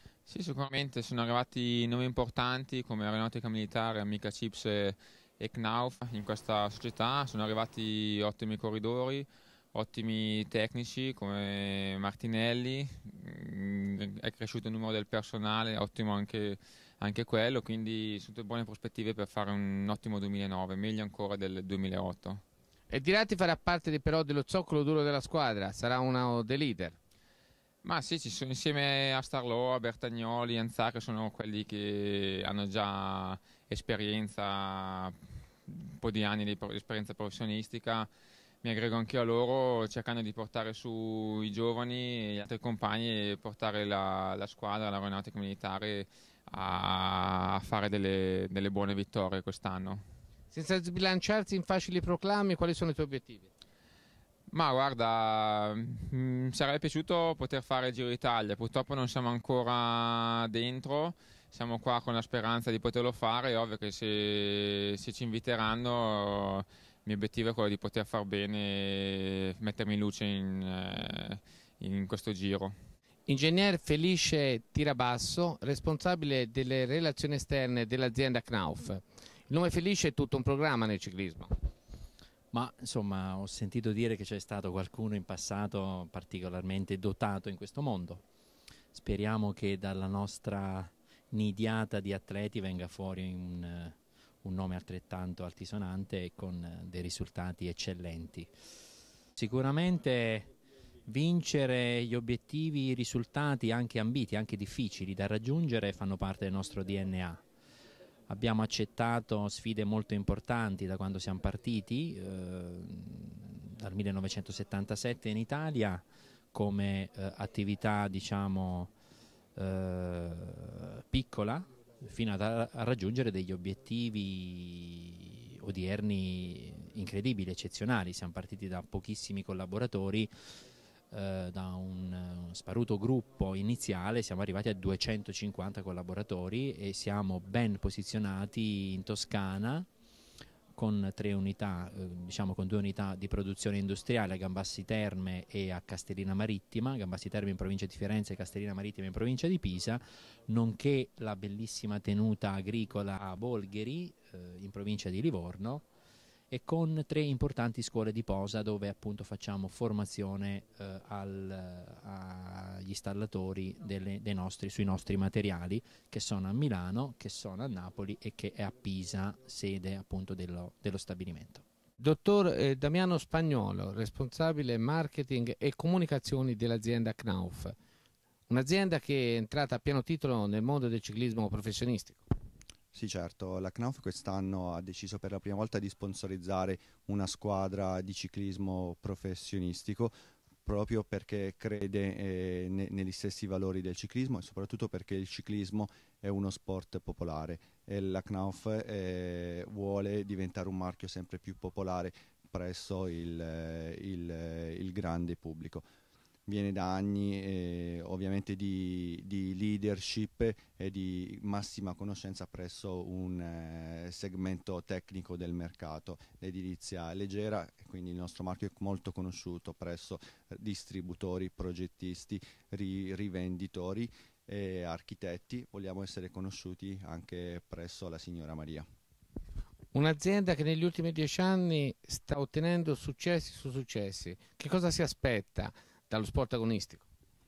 Sì, sicuramente sono arrivati nomi importanti come Aeronautica Militare, Amica Chips e Knauf in questa società, sono arrivati ottimi corridori, ottimi tecnici come Martinelli, è cresciuto il numero del personale, ottimo anche, anche quello, quindi sono tutte buone prospettive per fare un ottimo 2009, meglio ancora del 2008. E Dirati farà parte però dello zoccolo duro della squadra, sarà uno dei leader. Ma sì, ci sono, insieme a Starlo, a Bertagnoli, Anzar, sono quelli che hanno già esperienza, un po' di anni di esperienza professionistica mi aggrego anche a loro cercando di portare su i giovani e gli altri compagni e portare la, la squadra, l'aeronautica militare a, a fare delle, delle buone vittorie quest'anno. Senza sbilanciarsi in facili proclami, quali sono i tuoi obiettivi? Ma guarda, mi mm, sarebbe piaciuto poter fare il Giro d'Italia, purtroppo non siamo ancora dentro, siamo qua con la speranza di poterlo fare, è ovvio che se, se ci inviteranno il mio obiettivo è quello di poter far bene e mettermi in luce in, eh, in questo giro. Ingegner Felice Tirabasso, responsabile delle relazioni esterne dell'azienda Knauf. Il nome Felice è tutto un programma nel ciclismo. Ma insomma ho sentito dire che c'è stato qualcuno in passato particolarmente dotato in questo mondo. Speriamo che dalla nostra nidiata di atleti venga fuori un un nome altrettanto altisonante e con eh, dei risultati eccellenti. Sicuramente vincere gli obiettivi, i risultati anche ambiti, anche difficili da raggiungere fanno parte del nostro DNA. Abbiamo accettato sfide molto importanti da quando siamo partiti, eh, dal 1977 in Italia, come eh, attività diciamo, eh, piccola, fino a, raggiungere degli obiettivi odierni incredibili, eccezionali. Siamo partiti da pochissimi collaboratori, eh, da un sparuto gruppo iniziale, siamo arrivati a 250 collaboratori e siamo ben posizionati in Toscana con tre unità, eh, diciamo con due unità di produzione industriale a Gambassi Terme e a Castellina Marittima, Gambassi Terme in provincia di Firenze e Castellina Marittima in provincia di Pisa, nonché la bellissima tenuta agricola a Bolgheri eh, in provincia di Livorno e con tre importanti scuole di posa dove appunto facciamo formazione eh, al, agli installatori delle, nostri, sui nostri materiali che sono a Milano, che sono a Napoli e che è a Pisa, sede appunto dello, dello stabilimento. Dottor eh, Damiano Spagnolo, responsabile marketing e comunicazioni dell'azienda Knauf, un'azienda che è entrata a pieno titolo nel mondo del ciclismo professionistico. Sì certo, la CNAF quest'anno ha deciso per la prima volta di sponsorizzare una squadra di ciclismo professionistico proprio perché crede eh, ne, negli stessi valori del ciclismo e soprattutto perché il ciclismo è uno sport popolare e la CNAF eh, vuole diventare un marchio sempre più popolare presso il, eh, il, eh, il grande pubblico viene da anni eh, ovviamente di, di, leadership e di massima conoscenza presso un eh, segmento tecnico del mercato, l'edilizia leggera, quindi il nostro marchio è molto conosciuto presso distributori, progettisti, ri, rivenditori e architetti, vogliamo essere conosciuti anche presso la signora Maria. Un'azienda che negli ultimi dieci anni sta ottenendo successi su successi, che cosa si aspetta? Dallo sport agonistico?